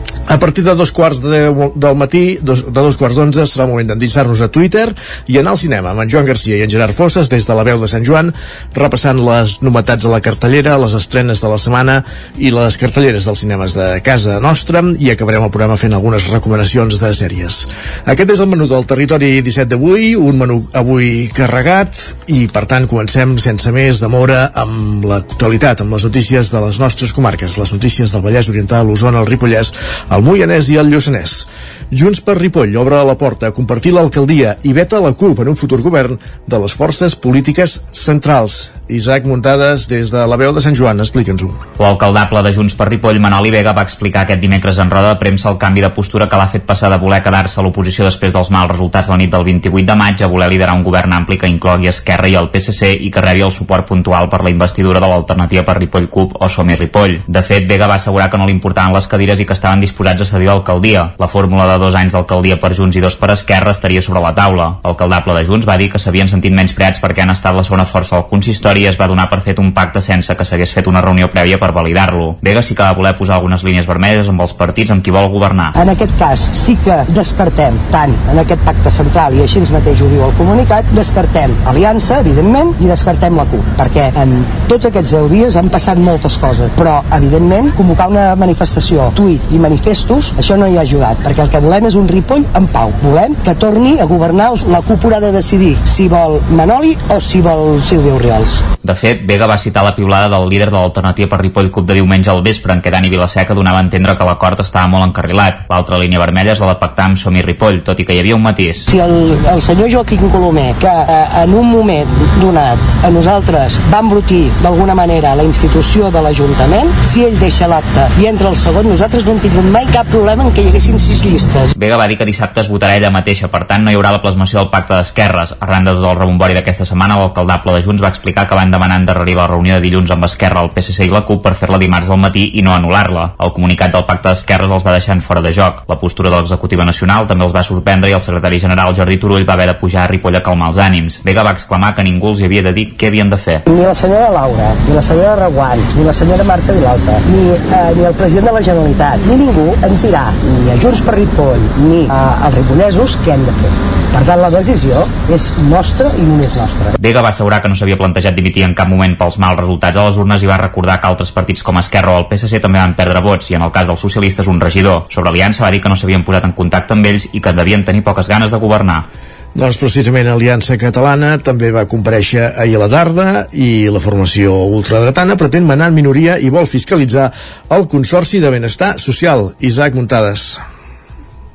A partir de dos quarts de deu del matí, dos, de dos quarts d'onze, serà el moment d'endinsar-nos a Twitter i anar al cinema amb en Joan Garcia i en Gerard Fosses des de la veu de Sant Joan, repassant les novetats a la cartellera, les estrenes de la setmana i les cartelleres dels cinemes de casa nostra i acabarem el programa fent algunes recomanacions de sèries. Aquest és el menú del territori 17 d'avui, un menú avui carregat i per tant comencem sense més demora amb l'actualitat, amb les notícies de les nostres comarques, les notícies del Vallès Oriental, l'Osona, el Ripollès, el Moianès i el Lluçanès. Junts per Ripoll obre la porta a compartir l'alcaldia i veta la CUP en un futur govern de les forces polítiques centrals. Isaac Muntades, des de la veu de Sant Joan, explica'ns-ho. L'alcaldable de Junts per Ripoll, Manoli Vega, va explicar aquest dimecres en roda de premsa el canvi de postura que l'ha fet passar de voler quedar-se a l'oposició després dels mals resultats la nit del 28 de maig a voler liderar un govern ampli que inclogui Esquerra i el PSC i que rebi el suport puntual per la investidura de l'alternativa per Ripoll CUP o Som i Ripoll. De fet, Vega va assegurar que no li importaven les cadires i que estaven disposats a cedir l'alcaldia. La fórmula de dos anys d'alcaldia per Junts i dos per Esquerra estaria sobre la taula. L'alcaldable de Junts va dir que s'havien sentit menys preats perquè han estat la segona força del consistori es va donar per fet un pacte sense que s'hagués fet una reunió prèvia per validar-lo. Vega sí que va voler posar algunes línies vermelles amb els partits amb qui vol governar. En aquest cas sí que descartem tant en aquest pacte central i així mateix ho diu el comunicat, descartem Aliança, evidentment, i descartem la CUP, perquè en tots aquests 10 dies han passat moltes coses, però evidentment convocar una manifestació, tuit i manifestos, això no hi ha ajudat, perquè el que volem és un Ripoll en pau. Volem que torni a governar la CUP haurà de decidir si vol Manoli o si vol Sílvia Oriols. De fet, Vega va citar la piulada del líder de l'alternativa per Ripoll CUP de diumenge al vespre en què Dani Vilaseca donava a entendre que l'acord estava molt encarrilat. L'altra línia vermella és la de pactar amb Som i Ripoll, tot i que hi havia un matís. Si el, el senyor Joaquim Colomer, que eh, en un moment donat a nosaltres va embrutir d'alguna manera la institució de l'Ajuntament, si ell deixa l'acte i entra el segon, nosaltres no hem tingut mai cap problema en que hi haguessin sis llistes. Vega va dir que dissabte es votarà ella mateixa, per tant no hi haurà la plasmació del pacte d'esquerres. Arran de tot el rebombori d'aquesta setmana, l'alcaldable de Junts va explicar que van demanar endarrerir la reunió de dilluns amb Esquerra, el PSC i la CUP per fer-la dimarts al matí i no anul·lar-la. El comunicat del pacte d'esquerres els va deixar en fora de joc. La postura de l'executiva nacional també els va sorprendre i el secretari general Jordi Turull va haver de pujar a Ripoll a calmar els ànims. Vega va exclamar que ningú els havia de dir què havien de fer. Ni la senyora Laura, ni la senyora Reguant, ni la senyora Marta Vilalta, ni, eh, ni el president de la Generalitat, ni ningú ens dirà, ni a Junts per Ripoll, ni eh, als ripollesos, què hem de fer. Per tant, la decisió és nostra i només nostra. Vega va assegurar que no s'havia plantejat dimitir en cap moment pels mals resultats a les urnes i va recordar que altres partits com Esquerra o el PSC també van perdre vots i en el cas dels socialistes un regidor. Sobre Aliança va dir que no s'havien posat en contacte amb ells i que devien tenir poques ganes de governar. Doncs precisament Aliança Catalana també va compareixer ahir a la tarda i la formació ultradretana pretén manar en minoria i vol fiscalitzar el Consorci de Benestar Social. Isaac Muntades.